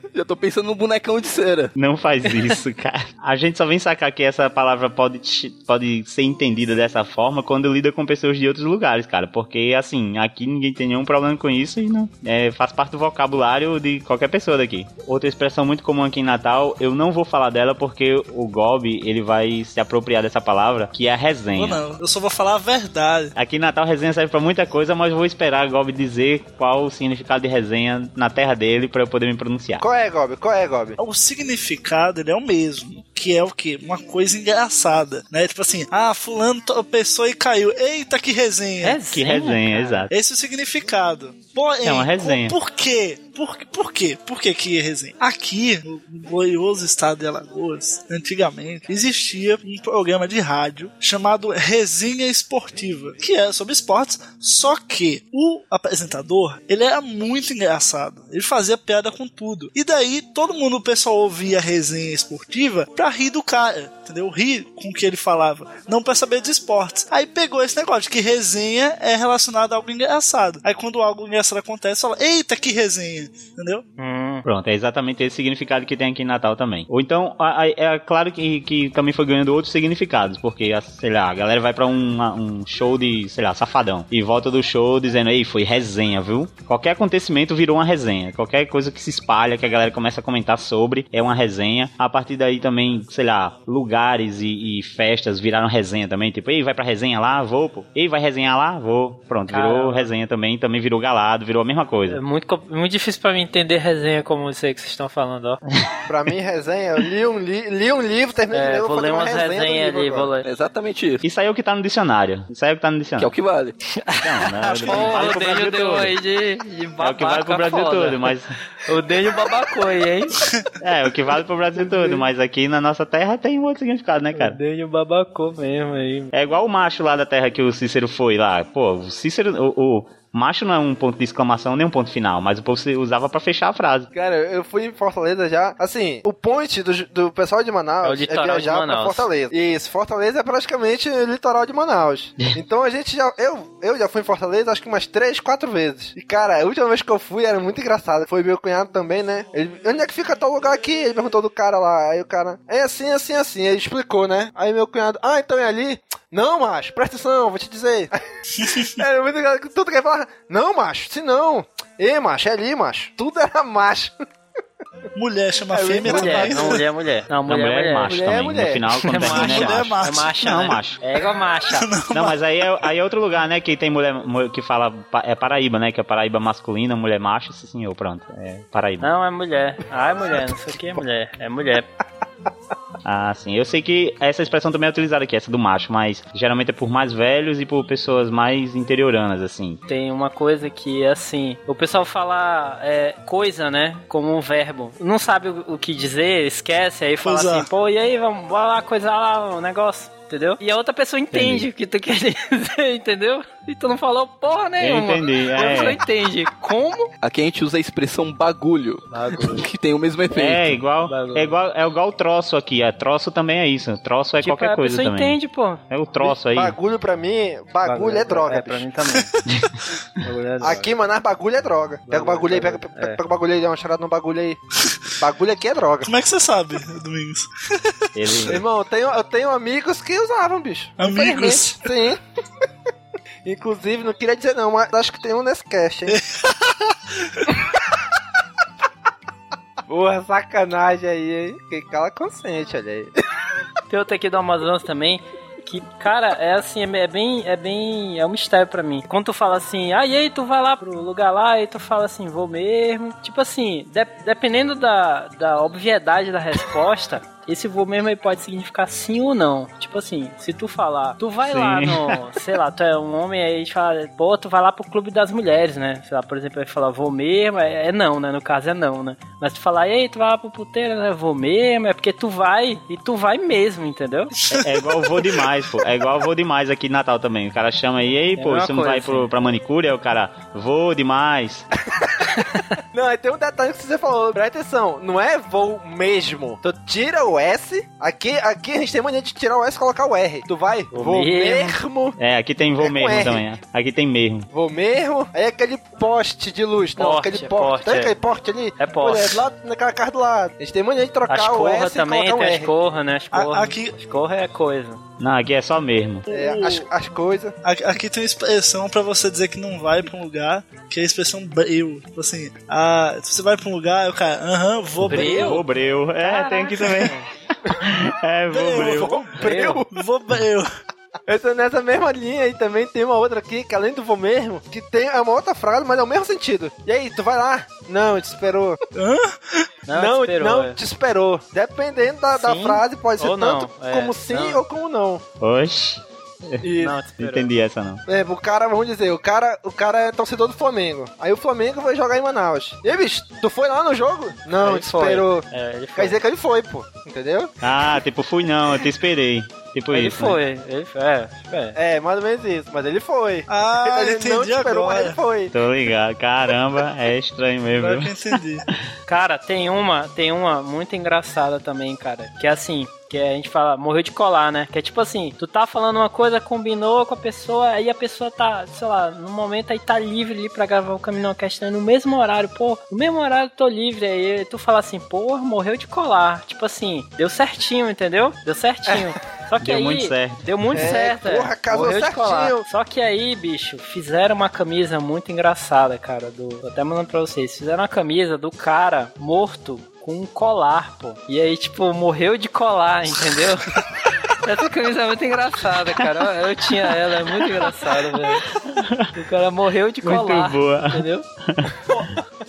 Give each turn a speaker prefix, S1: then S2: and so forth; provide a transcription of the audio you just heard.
S1: Já tô pensando num bonecão de cera.
S2: Não faz isso, cara. A gente só vem sacar que essa palavra pode, te- pode ser entendida dessa forma quando lida com pessoas de outros lugares, cara. Porque, assim, aqui ninguém tem nenhum problema com isso e não é, faz parte do vocabulário de qualquer pessoa daqui. Outra expressão muito comum aqui em Natal, eu não vou falar dela porque o Gob, ele vai se apropriar dessa palavra, que é a resenha.
S3: Ou não, eu só vou falar a verdade.
S2: Aqui em Natal resenha serve pra muita coisa, mas vou esperar o Gob dizer qual o significado de resenha na terra dele pra eu poder me pronunciar.
S4: Qual é, Gob? Qual é, Gob?
S3: O significado, ele é o mesmo. Que é o quê? Uma coisa engraçada, né? Tipo assim, ah, fulano pessoa e caiu. Eita, que resenha.
S2: Que resenha,
S5: cara.
S2: exato.
S3: Esse é o significado. Porém,
S2: É uma resenha.
S3: Por quê? Por, por quê? Por que que é resenha? Aqui, no glorioso estado de Alagoas, antigamente, existia um programa de rádio chamado Resenha Esportiva, que era sobre esportes, só que o apresentador, ele era muito engraçado. Ele fazia piada com tudo. E daí, todo mundo, o pessoal ouvia a resenha esportiva pra rir do cara, entendeu? Rir com o que ele falava, não pra saber de esportes. Aí pegou esse negócio de que resenha é relacionada a algo engraçado. Aí quando algo engraçado acontece, fala, eita, que resenha, entendeu?
S5: Hum.
S2: Pronto, é exatamente esse significado que tem aqui em Natal também. Ou então, a- a- é claro que, que também foi ganhando outros significados, porque, a- sei lá, a galera vai pra um, a- um show de, sei lá, safadão, e volta do show dizendo, ei, foi resenha, viu? Qualquer acontecimento virou uma resenha. Qualquer coisa que se espalha, que a galera começa a comentar sobre, é uma resenha. A partir daí também, sei lá, lugares e, e festas viraram resenha também. Tipo, ei, vai pra resenha lá? Vou, pô. Ei, vai resenhar lá? Vou. Pronto, virou
S5: Caramba.
S2: resenha também, também virou galado, virou a mesma coisa.
S5: É muito, co- muito difícil pra mim entender resenha como isso aí que vocês estão falando, ó.
S4: Pra mim, resenha, eu li um, li, li um livro, terminei de
S5: É,
S4: ler,
S5: vou
S4: fazer
S5: ler
S4: uma
S5: umas
S4: resenha
S5: resenhas
S4: do
S5: ali,
S4: livro
S5: vou
S4: agora.
S5: ler.
S1: É exatamente isso.
S2: Isso aí é o que tá no dicionário. Isso aí é o que tá no
S1: Que é
S2: dicionário.
S1: o que vale.
S2: Não, não, é o que
S5: Porra,
S2: vale
S5: o
S2: pro Brasil
S5: Daniel deu
S2: todo.
S5: aí de, de
S2: É o que vale
S5: babaca
S2: pro Brasil
S5: foda.
S2: todo, mas.
S5: O Daniel babacou aí, hein?
S2: É, o que vale pro Brasil todo, mas aqui na nossa terra tem um outro significado, né,
S5: O
S2: cara?
S5: Daniel babacou mesmo aí.
S2: É igual o macho lá da terra que o Cícero foi lá. Pô, o Cícero. O, o macho não é um ponto de exclamação nem um ponto final, mas o povo se usava pra fechar a frase.
S4: Cara, eu fui em Fortaleza já. Assim, o point do, do pessoal de
S5: É o
S4: Manaus é,
S5: litoral de
S4: viajar pra
S5: Manaus.
S4: Fortaleza. Isso, Fortaleza é praticamente o litoral de Manaus. Então a gente já. Eu, eu já fui em Fortaleza acho que umas três, quatro vezes. E cara, a última vez que eu fui era muito engraçado. Foi meu cunhado também, né? Ele, onde é que fica tal lugar aqui? Ele perguntou do cara lá. Aí o cara, é assim, assim, assim. Ele explicou, né? Aí meu cunhado, ah, então é ali? Não, macho, presta atenção, vou te dizer. Era muito engraçado. que Tudo que ele falava, não, macho, se não. Ei, macho, é ali, macho. Tudo era macho.
S3: Mulher chama
S4: É,
S3: fêmea
S5: Mulher,
S3: também.
S5: não, mulher, é mulher. Não,
S2: Não,
S5: mulher, é mulher.
S2: é macho
S4: Mulher é
S2: também.
S4: mulher.
S2: No final, quando
S5: É
S2: termina,
S5: macho,
S3: mulher é
S2: é
S3: macho.
S2: macho.
S5: É macho,
S2: Não,
S5: né?
S2: macho.
S5: É igual macha.
S2: Não, mas aí é, aí é outro lugar, né? Que tem mulher mu- que fala. pa- É Paraíba, né? Que é Paraíba masculina, mulher macho, sim senhor, pronto. É Paraíba.
S5: Não, é mulher. Ah, é mulher. Não sei o que é mulher. É mulher.
S2: Ah, sim. Eu sei que essa expressão também é utilizada aqui, essa do macho, mas geralmente é por mais velhos e por pessoas mais interioranas, assim.
S5: Tem uma coisa que, assim, o pessoal fala é, coisa, né? Como um verbo. Não sabe o, o que dizer, esquece, aí fala
S3: Pois é.
S5: assim, pô, e aí, vamos bora lá, coisa lá, um negócio. Entendeu? E a outra pessoa entende
S2: Entendi.
S5: o que tu quer dizer, entendeu? E tu não falou porra
S2: Eu
S5: nenhuma.
S2: entendi,
S5: A pessoa
S2: é.
S5: entende. Como?
S1: Aqui a gente usa a expressão bagulho, que tem o mesmo efeito.
S2: É igual,
S5: Bagulho.
S2: é igual, é igual o troço aqui. É, troço também é isso. Troço é
S5: tipo,
S2: qualquer
S5: a
S2: coisa
S5: pessoa
S2: também.
S5: entende, pô.
S2: É o troço aí.
S4: Bagulho pra mim, bagulho, é droga,
S5: É, pra
S4: bicho.
S5: mim também. bagulho é droga.
S4: Aqui em Manaus, bagulho é droga. Pega o bagulho aí, pega,
S5: bagulho,
S4: pega,
S5: é.
S4: pega o bagulho aí, dá uma chorada no bagulho aí. bagulho aqui é droga.
S3: Como é que você sabe, Domingos?
S2: Ele-
S4: Irmão, eu tenho, eu tenho amigos que usavam, bicho.
S3: Amigos?
S4: Infelizmente, Sim. Inclusive, não queria dizer não, mas acho que tem um nesse cast, hein? Porra, sacanagem aí, hein? Que cala consciente, olha aí.
S5: Tem outra aqui do Amazonas também. Que, cara, é assim, é bem. É bem. É um mistério pra mim. Quando tu fala assim, ah, e aí, tu vai lá pro lugar lá, e tu fala assim, vou mesmo. Tipo assim, de- dependendo da, da obviedade da resposta, esse vou mesmo aí pode significar sim ou não. Tipo assim, se tu falar, tu vai
S2: Sim.
S5: lá no. Sei lá, tu é um homem, aí a gente fala, pô, tu vai lá pro clube das mulheres, né? Sei lá, por exemplo, aí fala, vou mesmo, é, é não, né? No caso é não, né? Mas tu falar, e aí, tu vai lá pro puteiro, né? Vou mesmo, é porque tu vai e tu vai mesmo, entendeu?
S2: É igual vou demais, pô. É igual vou demais aqui em Natal também. O cara chama aí, ei, pô,
S5: mesma
S2: você não
S5: coisa,
S2: vai pro,
S5: assim.
S2: pra manicure? Aí o cara, vou demais.
S4: Não, e tem um detalhe que você falou, presta atenção. Não é vou mesmo. Tu tira o o S. Aqui, aqui a gente tem mania de tirar o S e colocar o R. Tu vai?
S5: Vou
S4: Vou
S5: mesmo.
S4: mesmo.
S2: É, aqui tem vou
S4: É com
S2: mesmo
S4: R.
S2: também. é. Aqui tem mesmo.
S4: Vou mesmo. Aí aquele poste de luz. Não,
S5: Porte,
S4: aquele
S5: é
S4: porte.
S5: porte,
S4: Tem
S5: é.
S4: aquele porte ali?
S5: É porte.
S4: Olha, lá naquela casa do lado. A gente tem mania de trocar
S5: As
S4: o
S5: corra
S4: S e
S5: também,
S4: colocar o
S5: tem
S4: R.
S5: as corra, né? As corra.
S3: A- aqui-
S5: As corra é coisa.
S2: Não, aqui é só mesmo.
S4: É,
S3: O-
S4: as, as coisas.
S3: a- Aqui tem uma expressão pra você dizer que não vai pra um lugar, que é a expressão breu. Tipo Assim, ah, se você vai pra um lugar, aí o cara, aham, vou breu.
S2: Vou breu. É, tem aqui também. é, vou breu.
S4: Breu.
S3: Vou breu.
S4: Essa, nessa mesma linha aí também tem uma outra aqui, que além do vou mesmo, que tem é uma outra frase, mas é o mesmo sentido. E aí, tu vai lá? Não, te esperou.
S3: Hã?
S5: Não,
S4: não,
S5: esperou,
S4: não
S5: é.
S4: te esperou. Dependendo da, da
S5: Sim
S4: frase, pode ser
S5: ou
S4: tanto
S5: não, é,
S4: como sim
S5: não.
S4: ou como não.
S2: Oxi,
S4: E,
S5: Não, te esperou.
S2: não entendi essa não.
S4: É, o cara, vamos dizer, o cara, o cara é torcedor do Flamengo. Aí o Flamengo vai jogar em Manaus. E aí, bicho, tu foi lá no jogo? Não,
S5: Ele
S4: te
S5: foi.
S4: esperou.
S5: É, ele
S4: Quer
S5: foi.
S4: dizer que ele foi, pô. Entendeu?
S2: Ah, tipo, fui não, eu te esperei. Tipo
S5: Ele
S2: isso. né?
S5: foi, ele foi. É, acho que é.
S4: É, mais ou menos isso. Mas ele foi.
S3: Ah,
S4: ele não te
S3: entendi
S4: esperou, mas ele
S3: agora.
S4: foi.
S2: Tô ligado. Caramba, é estranho mesmo.
S3: Agora
S2: viu?
S3: que eu entendi.
S5: Cara, tem uma, tem uma muito engraçada também, cara. Que é assim, que a gente fala, morreu de colar, né? Que é tipo assim, tu tá falando uma coisa, combinou com a pessoa, aí a pessoa tá, sei lá, no momento aí tá livre ali pra gravar o Caminhão Cast né? no mesmo horário, pô, no mesmo horário eu tô livre. Aí tu fala assim, pô, morreu de colar. Tipo assim, deu certinho, entendeu? Deu certinho. Só que
S2: Deu
S5: aí,
S2: muito certo.
S5: Deu muito
S4: É,
S5: certo, é.
S4: porra, casou
S5: Morreu de
S4: certinho.
S5: colar. Só que aí, bicho, fizeram uma camisa muito engraçada, cara. Do... Tô até mandando pra vocês. Fizeram uma camisa do cara morto com um colar, pô. E aí, tipo, morreu de colar, entendeu? Essa camisa é muito engraçada, cara. Eu eu tinha ela, é muito engraçada, velho. O cara morreu de
S2: Muito
S5: colar.
S2: boa.
S5: Entendeu?